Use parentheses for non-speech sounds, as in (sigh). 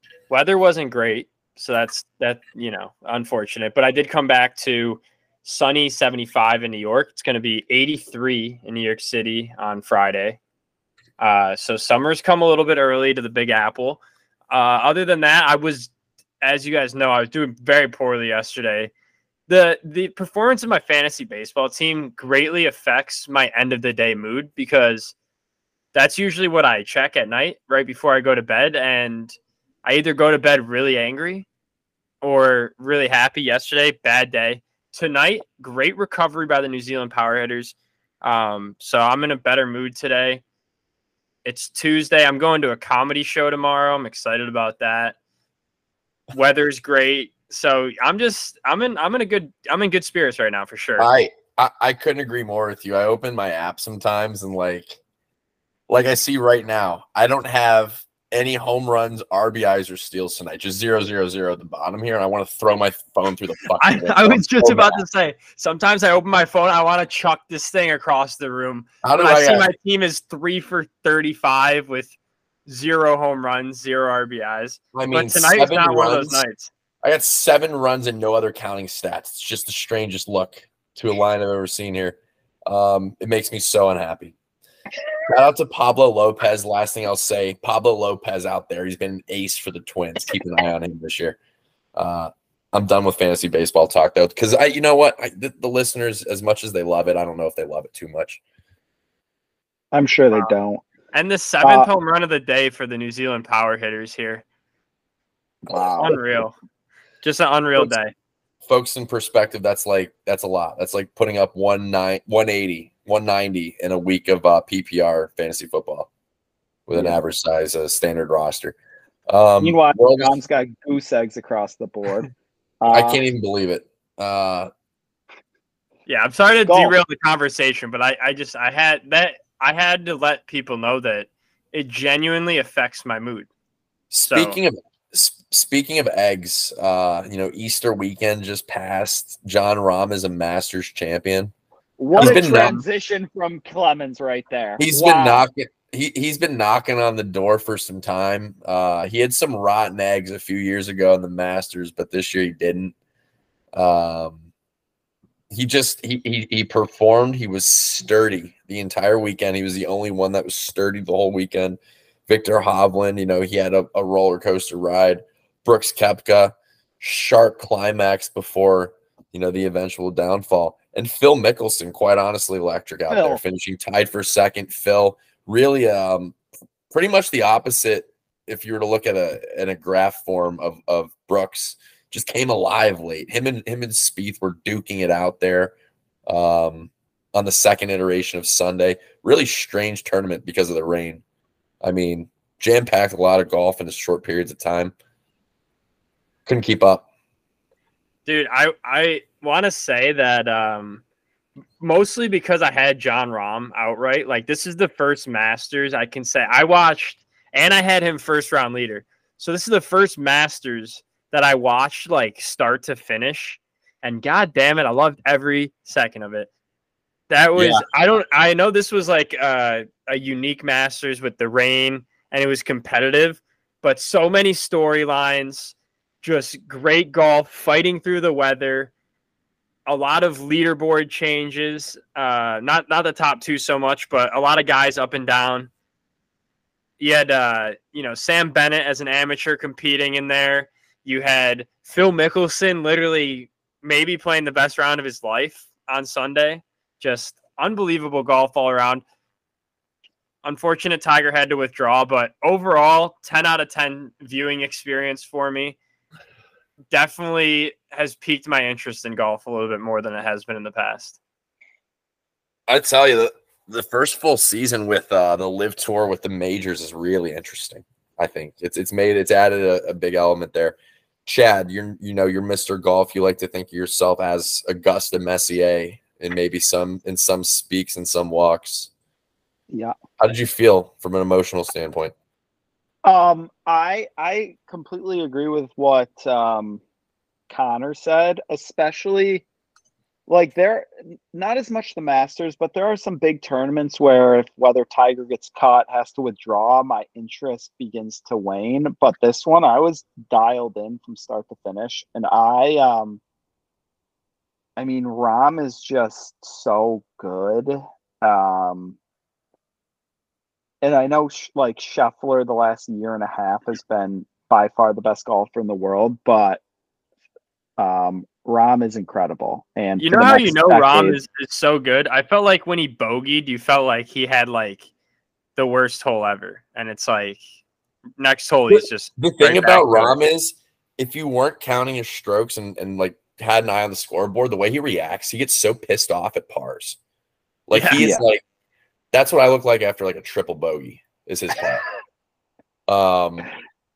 weather wasn't great, so that's that you know unfortunate. But I did come back to sunny 75 in New York. It's going to be 83 in New York City on Friday. Uh, so summer's come a little bit early to the Big Apple. Uh, other than that, I was, as you guys know, I was doing very poorly yesterday. The the performance of my fantasy baseball team greatly affects my end of the day mood because that's usually what I check at night right before I go to bed. And I either go to bed really angry or really happy yesterday, bad day. Tonight, great recovery by the New Zealand power hitters. Um, so I'm in a better mood today. It's Tuesday. I'm going to a comedy show tomorrow. I'm excited about that. Weather's great. So I'm just I'm in I'm in a good I'm in good spirits right now for sure. I, I I couldn't agree more with you. I open my app sometimes and like like I see right now, I don't have any home runs, RBIs, or steals tonight. Just zero zero zero at the bottom here, and I want to throw my phone through the (laughs) I, fucking. I window. was (laughs) just So about bad. to say sometimes I open my phone, I want to chuck this thing across the room. How do I, I? see my team is three for 35 with zero home runs, zero RBIs. I mean, But tonight is not one of those nights. I got seven runs and no other counting stats. It's just the strangest look to a line I've ever seen here. Um, it makes me so unhappy. Shout out to Pablo Lopez. Last thing I'll say, Pablo Lopez out there. He's been an ace for the Twins. Keep an eye on him this year. Uh, I'm done with fantasy baseball talk though, because I, you know what, I, the, the listeners, as much as they love it, I don't know if they love it too much. I'm sure they don't. And the seventh Uh, home run of the day for the New Zealand power hitters here. Wow. Unreal. Just an unreal Folks- day. Folks, in perspective, that's like that's a lot. That's like putting up one nine, 180, 190 in a week of uh, PPR fantasy football with an average size uh, standard roster. Um, Meanwhile, World John's got goose eggs across the board. (laughs) I Uh, can't even believe it. Uh, Yeah, I'm sorry to Golf. derail the conversation, but I, I just I had that I had to let people know that it genuinely affects my mood. Speaking of s- speaking of eggs, uh, you know, Easter weekend just passed. Jon Rahm is a Masters champion. What He's a been knock- transition from Clemens right there. He's Wow. been knocking. He he's been knocking on the door for some time. Uh, he had some rotten eggs a few years ago in the Masters, but this year he didn't. Um, he just he he he performed. He was sturdy the entire weekend. He was the only one that was sturdy the whole weekend. Viktor Hovland, you know, he had a, a roller coaster ride. Brooks Koepka, sharp climax before you know the eventual downfall. And Phil Mickelson, quite honestly, electric out Phil. there, finishing tied for second. Phil, really, um, pretty much the opposite. If you were to look at a in a graph form of of Brooks, just came alive late. Him and him and Spieth were duking it out there um, on the second iteration of Sunday. Really strange tournament because of the rain. I mean, jam packed a lot of golf in a short periods of time. Couldn't keep up. Dude, I I want to say that um mostly because I had Jon Rahm outright. Like this is the first Masters I can say I watched and I had him first round leader. So this is the first Masters that I watched like start to finish and god damn it, I loved every second of it. That was Yeah. I don't I know this was like uh, a unique Masters with the rain and it was competitive, but so many storylines, just great golf, fighting through the weather, a lot of leaderboard changes. Uh, not not the top two so much, but a lot of guys up and down. You had uh, you know Sam Bennett as an amateur competing in there. You had Phil Mickelson literally maybe playing the best round of his life on Sunday. Just unbelievable golf all around. Unfortunate Tiger had to withdraw, but overall, 10 out of 10 viewing experience for me. Definitely has piqued my interest in golf a little bit more than it has been in the past. I tell you, the, the first full season with uh, the LIV tour with the majors is really interesting. I think it's it's made it's added a, a big element there. Chad, you're you know you're Mr. Golf. You like to think of yourself as Augusta Messier, and maybe some in some speaks and some walks. Yeah. How did you feel from an emotional standpoint? Um, I I completely agree with what um, Connor said, especially like there not as much the Masters, but there are some big tournaments where if whether Tiger gets caught, has to withdraw, my interest begins to wane. But this one, I was dialed in from start to finish, and I um, I mean, Rahm is just so good. Um, and I know sh- like Scheffler the last year and a half has been by far the best golfer in the world, but um Rahm is incredible. And You know how you next know Rahm is, is so good? I felt like when he bogeyed, you felt like he had like the worst hole ever. And it's like next hole he's just The thing about back. Rahm is if you weren't counting his strokes and, and like had an eye on the scoreboard, the way he reacts, he gets so pissed off at pars. Like he is Yeah. like that's what I look like after like a triple bogey is his play. (laughs) um